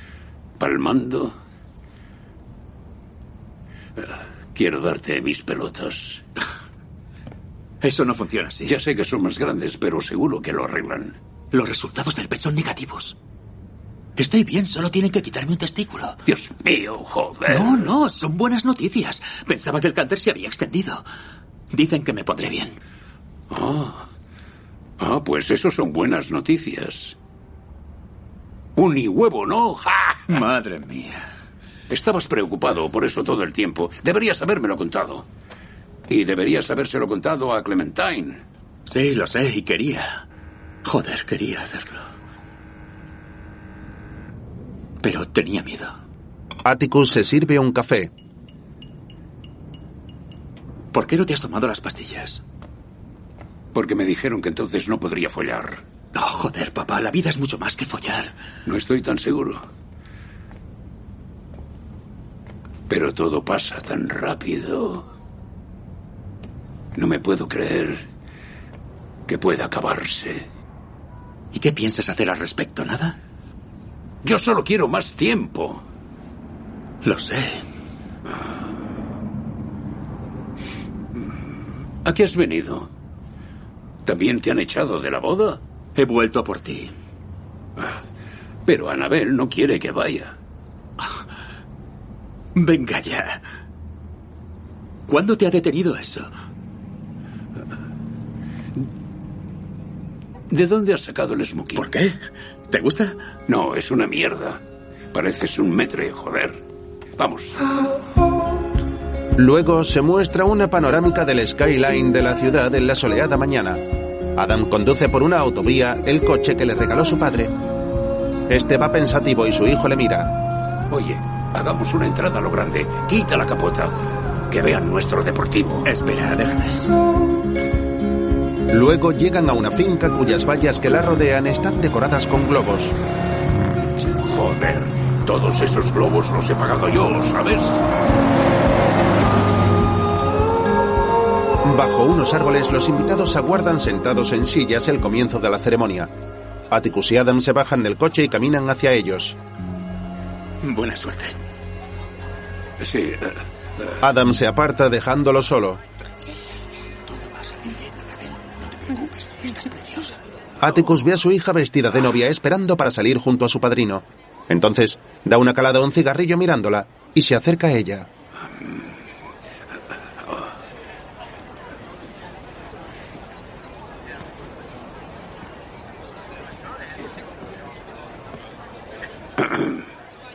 palmando. Quiero darte mis pelotas. Eso no funciona así. Ya sé que son más grandes, pero seguro que lo arreglan. Los resultados del PET son negativos. Estoy bien, solo tienen que quitarme un testículo. Dios mío, joder. No, no, son buenas noticias. Pensaba que el cáncer se había extendido. Dicen que me pondré bien. Ah. Ah, pues eso son buenas noticias. Un y huevo, ¿no? ¡Ja! Madre mía. Estabas preocupado por eso todo el tiempo. Deberías habérmelo contado. Y deberías habérselo contado a Clementine. Sí, lo sé, y quería. Joder, quería hacerlo. Pero tenía miedo. Atticus se sirve un café. ¿Por qué no te has tomado las pastillas? Porque me dijeron que entonces no podría follar. No, oh, joder, papá, la vida es mucho más que follar. No estoy tan seguro. Pero todo pasa tan rápido. No me puedo creer que pueda acabarse. ¿Y qué piensas hacer al respecto? ¿Nada? Yo solo quiero más tiempo. Lo sé. ¿A qué has venido? ¿También te han echado de la boda? He vuelto a por ti. Pero Anabel no quiere que vaya. Venga ya. ¿Cuándo te ha detenido eso? ¿De dónde has sacado el smoking? ¿Por qué? ¿Te gusta? No, es una mierda. Pareces un metre, joder. Vamos. Luego se muestra una panorámica del skyline de la ciudad en la soleada mañana. Adam conduce por una autovía el coche que le regaló su padre. Este va pensativo y su hijo le mira. Oye, hagamos una entrada a lo grande. Quita la capota. Que vean nuestro deportivo. Espera, déjales. Luego llegan a una finca cuyas vallas que la rodean están decoradas con globos. Joder, todos esos globos los he pagado yo, ¿sabes? Bajo unos árboles, los invitados aguardan sentados en sillas el comienzo de la ceremonia. Atticus y Adam se bajan del coche y caminan hacia ellos. Buena suerte. Sí. eh, Adam se aparta dejándolo solo. Atticus ve a su hija vestida de novia esperando para salir junto a su padrino. Entonces, da una calada a un cigarrillo mirándola y se acerca a ella.